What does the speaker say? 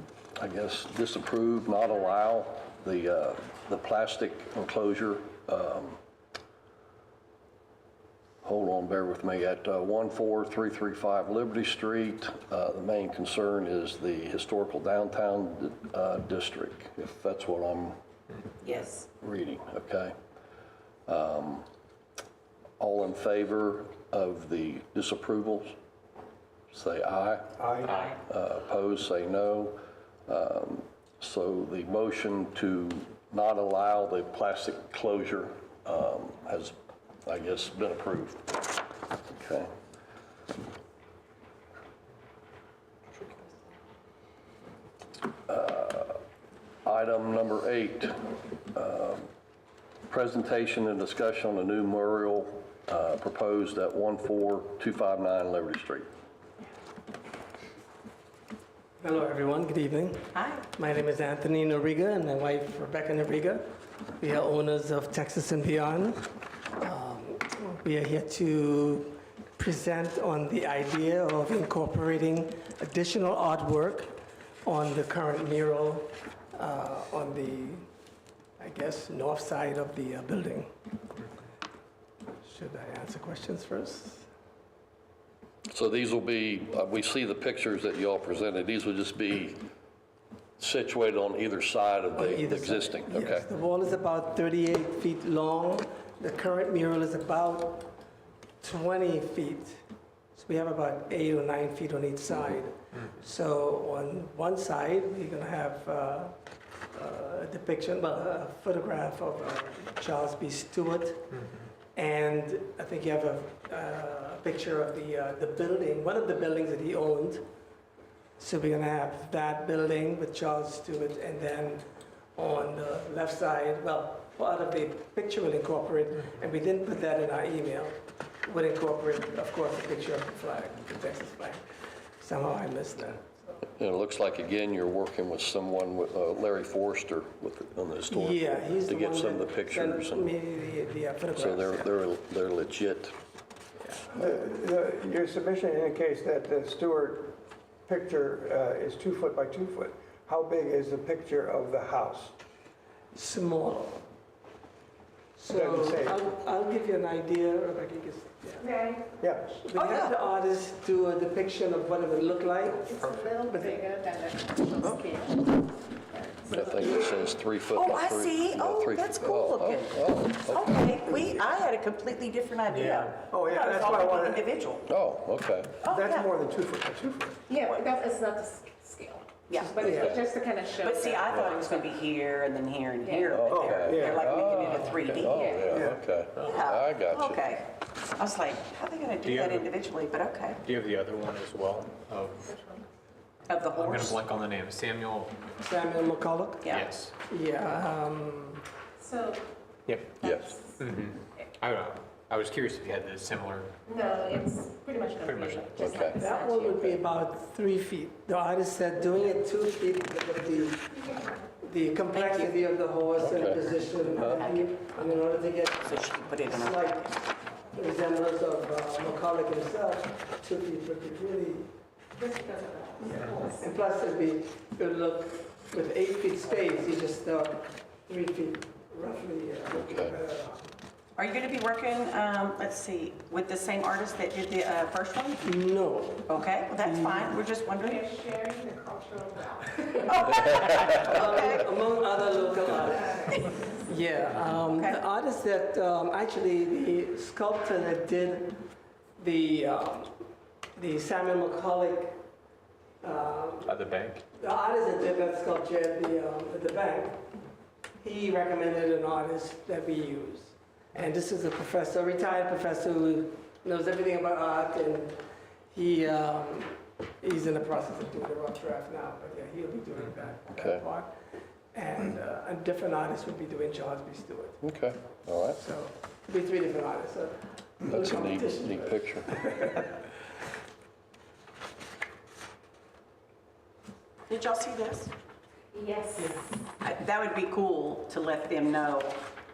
I guess, disapprove, not allow the, uh, the plastic enclosure. um, Hold on, bear with me, at uh, 14335 Liberty Street. uh, The main concern is the historical downtown uh, district, if that's what I'm Yes. reading, okay? Um, All in favor of the disapprovals, say aye. Aye. Uh, Opposed, say no. Um, So the motion to not allow the plastic closure um, has, I guess, been approved. Okay. Uh, Item number eight, um, presentation and discussion on the new memorial uh, proposed at 14259 Liberty Street. Hello, everyone. Good evening. Hi. My name is Anthony Noriga and my wife Rebecca Noriga. We are owners of Texas and Beyond. Um, We are here to present on the idea of incorporating additional artwork on the current mural uh, on the, I guess, north side of the uh, building. Should I answer questions first? So these will be, uh, we see the pictures that y'all presented, these will just be situated on either side of the Uh, Either the side. existing? Yes, Okay. the wall is about 38 feet long. The current mural is about 20 feet. So we have about eight or nine feet on each side. So on one side, we're going to have uh, a depiction, well, a photograph of uh, Charles B. Stewart. And I think you have a uh, picture of the, uh, the building, one of the buildings that he owned. So we're gonna have that building with Charles Stewart, and then on the left side, well, part of the picture will incorporate, and we didn't put that in our email, would incorporate, of course, a picture of the flag, the Texas flag. Somehow I missed that. And it looks like, again, you're working with someone, with uh, Larry Forrester with, on the historical. Yeah, he's the To one that. get some of the pictures. sent and me the- the uh, So they're, photographs. they're, they're legit. The- the- Your submission indicates that the Stewart picture uh, is two foot by two foot. How big is the picture of the house? Small. So Doesn't say. Oh, I'll, I'll give you an idea, Rebecca, you can s- yeah. Okay. Yeah, We had the artist do a depiction of what it would look like. It's a little bigger than the actual skin. I think it says three foot Oh, by I three. see. by Oh, three that's foot. cool Oh, looking. Oh, oh, Okay, we, I had a completely different idea. Yeah. Oh, yeah, I thought it was that's why I all wanted- Individual. oh, okay. Oh, yeah. that's more than two foot by two foot. Yeah, but that is not the s- scale. Yeah. But it's Yeah. just to kind of show. But see, that- I thought it was gonna be here and then here and here, but Oh, they're, yeah. they're like making it a Ah, three D. Oh, yeah, okay. I got you. Okay. I was like, how are they gonna do you that have a- individually, but okay. Do you have the other one as well? Of, Of the I'm gonna horse? blank on the name, Samuel, Samuel McCulloch? Yeah. yes. Yeah, um, So, Yep. Yes. I don't know, I was curious if you had the similar, no, it's pretty much. gonna Pretty be much, just okay. like the that one would statue. be about three feet. The artist said doing it two feet because of the, the complexity of the horse and the Okay. Uh-huh. position. And you- and in order to get So she can put it in a, slight resemblance of uh, McCulloch himself, two feet would be really, Just because of that. and plus it'd be, it would look, with eight feet space, you just stuck three feet roughly. uh, Okay. uh, are you gonna be working, um, let's see, with the same artist that did the, uh, first one? No, Okay, well, that's fine, we're just wondering. Oh, They're sharing the cultural wealth. Among- Among other local artists. Yeah, um, Okay. the artist that, um, actually, the sculptor that did the, um, the Samuel McCulloch, um, uh, the bank. the artist that did that sculpture at the, um, at the bank, he recommended an artist that we use. And this is a professor, retired professor who knows everything about art, and he, um, he's in the process of doing the rough draft now, but yeah, he'll be doing that, Okay. that part. And uh, a different artist would be doing Charles B. Stewart. Okay, all right. So it'll be three different artists, so. no That's a neat, competition, neat but- picture. Did y'all see this? Yes. I- That would be cool to let them know